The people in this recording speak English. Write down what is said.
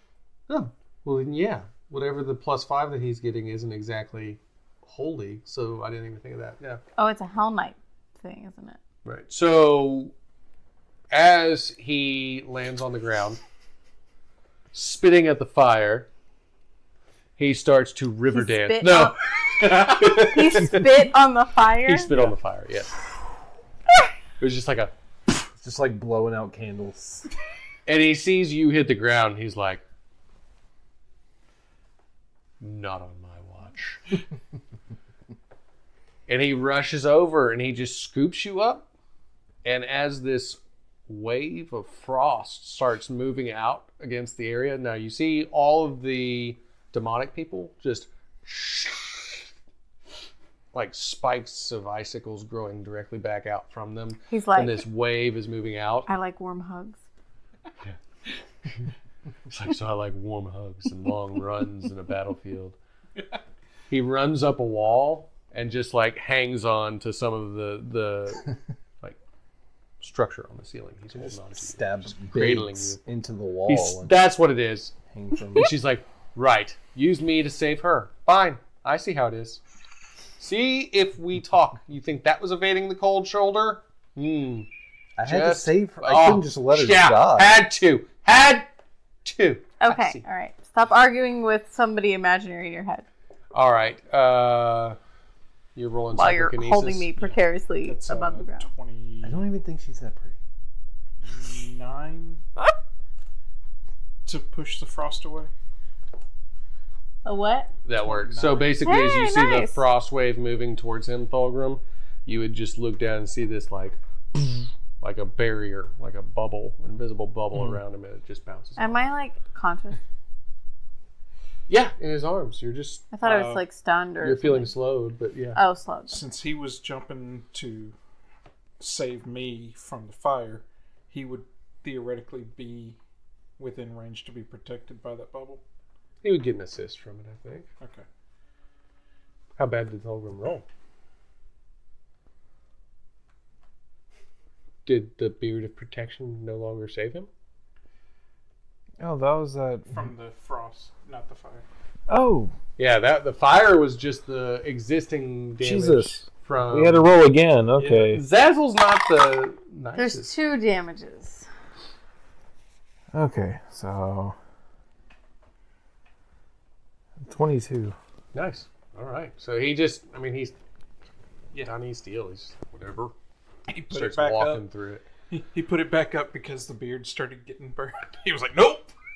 Oh, well then yeah. Whatever the plus five that he's getting isn't exactly holy, so I didn't even think of that. Yeah. Oh, it's a Hell Knight thing, isn't it? Right. So as he lands on the ground, spitting at the fire, he starts to river He dance. spit No, He spit on the fire. he spit on the fire. Yes. It was just like a, It's just like blowing out candles. and he sees you hit the ground. He's like, "Not on my watch." and he rushes over and he just scoops you up. And as this wave of frost starts moving out against the area, now you see all of the demonic people just like spikes of icicles growing directly back out from them. He's like, and this wave is moving out. I like warm hugs. It's like, so I like warm hugs and long runs in a battlefield. He runs up a wall and just like hangs on to some of the the like structure on the ceiling. He's holding on to you. Stabs cradling you. into the wall He's, that's what it is. hang from And she's like, right, use me to save her. Fine, I see how it is. See if we talk. You think that was evading the cold shoulder? Hmm. I had to save her. I Oh, couldn't just let her yeah, die. Had to. Had to. Okay, all right. Stop arguing with somebody imaginary in your head All right. Uh, you're rolling while you're psychokinesis. holding me precariously That's above uh, the ground. Twenty I don't even think she's that pretty. nine to push the frost away. A what? That works. So basically, as you Hey, see the nice. frost wave moving towards him, Thulgrim, you would just look down and see this like, like a barrier, like a bubble, invisible bubble around him, and it just bounces. Am I like conscious? Yeah, in his arms. You're just I thought I Uh, was like stunned or. you're feeling slowed, but yeah. Oh, slow. Since he was jumping to save me from the fire, he would theoretically be within range to be protected by that bubble. He would get an assist from it, I think. Okay. How bad did Thulgrim roll? Did the beard of protection no longer save him? Oh, that was that. From the frost, not the fire. Oh, Yeah, that the fire was just the existing damage Jesus. from. we had to roll again. Okay. Zazzle's not the nicest. There's two damages. Okay, so. 22. Nice. All right. So he just, I mean, he's Yeah. Donnie Steele. He's whatever. He put Starts it back walking up. through it. He, he put it back up because the beard started getting burned. He was like, "Nope."